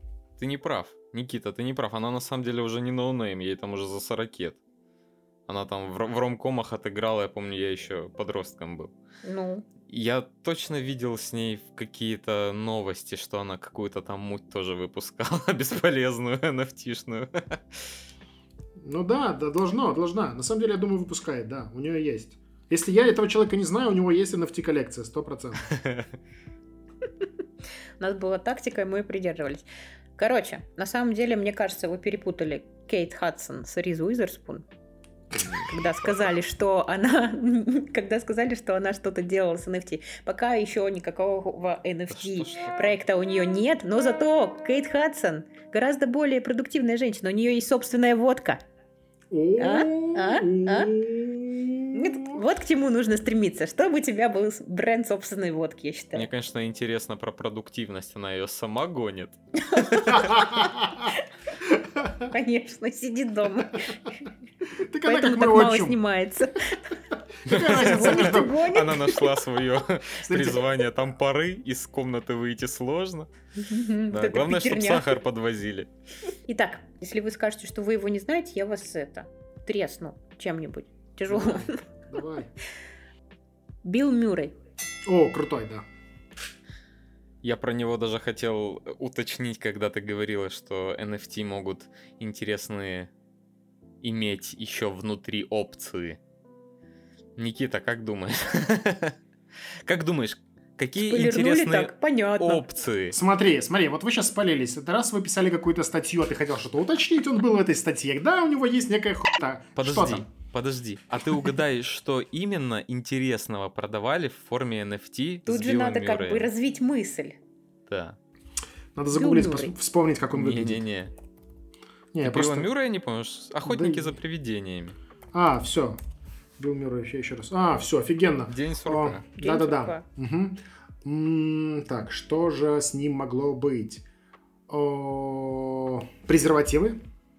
ты не прав. Никита, ты не прав. Она на самом деле уже не ноунейм, ей там уже за 40 Она там в, в ромкомах отыграла, я помню, я еще подростком был. Ну, Я точно видел с ней какие-то новости, что она какую-то там муть тоже выпускала, бесполезную, nft Ну да, да, должно, должна. На самом деле, я думаю, выпускает, да, у нее есть. Если я этого человека не знаю, у него есть NFT-коллекция, 100%. у нас была тактика, и мы придерживались. Короче, на самом деле, мне кажется, вы перепутали Кейт Хадсон с Риз Уизерспун. Когда сказали, что она, когда сказали, что она что-то делала с NFT, пока еще никакого NFT проекта у нее нет, но зато Кейт Хадсон гораздо более продуктивная женщина, у нее есть собственная водка. А? А? А? Нет, Вот к чему нужно стремиться, чтобы у тебя был бренд собственной водки, я Мне, считаю. конечно, интересно про продуктивность. Она ее сама гонит. Конечно, сидит дома, Так она поэтому как так мой мало отчим. снимается. Она нашла свое призвание. Там пары, из комнаты выйти сложно. Вот главное, чтобы сахар подвозили. Итак, если вы скажете, что вы его не знаете, я вас это тресну чем-нибудь тяжелым. Давай. Билл Мюррей. О, крутой, да. Я про него даже хотел уточнить, когда ты говорила, что NFT могут интересные иметь еще внутри опции. Никита, как думаешь? Как думаешь, какие Спойлернули интересные так, понятно. опции? Смотри, смотри, вот вы сейчас спалились. Это раз вы писали какую-то статью, а ты хотел что-то уточнить, он был в этой статье. Да, у него есть некая хуйта. Что Подожди, там? Подожди. А ты угадаешь, что именно интересного продавали в форме NFT Тут же надо как бы развить мысль. Да. Надо загуглить, пос- вспомнить, как он выглядит. Не-не-не. Не, я просто... Мюррея не помнишь? Охотники Да- за привидениями. А, все. Билл Мюррей, еще, еще раз. А, все, офигенно. День сурка. Да-да-да. Так, что же с ним могло быть? О, Презервативы?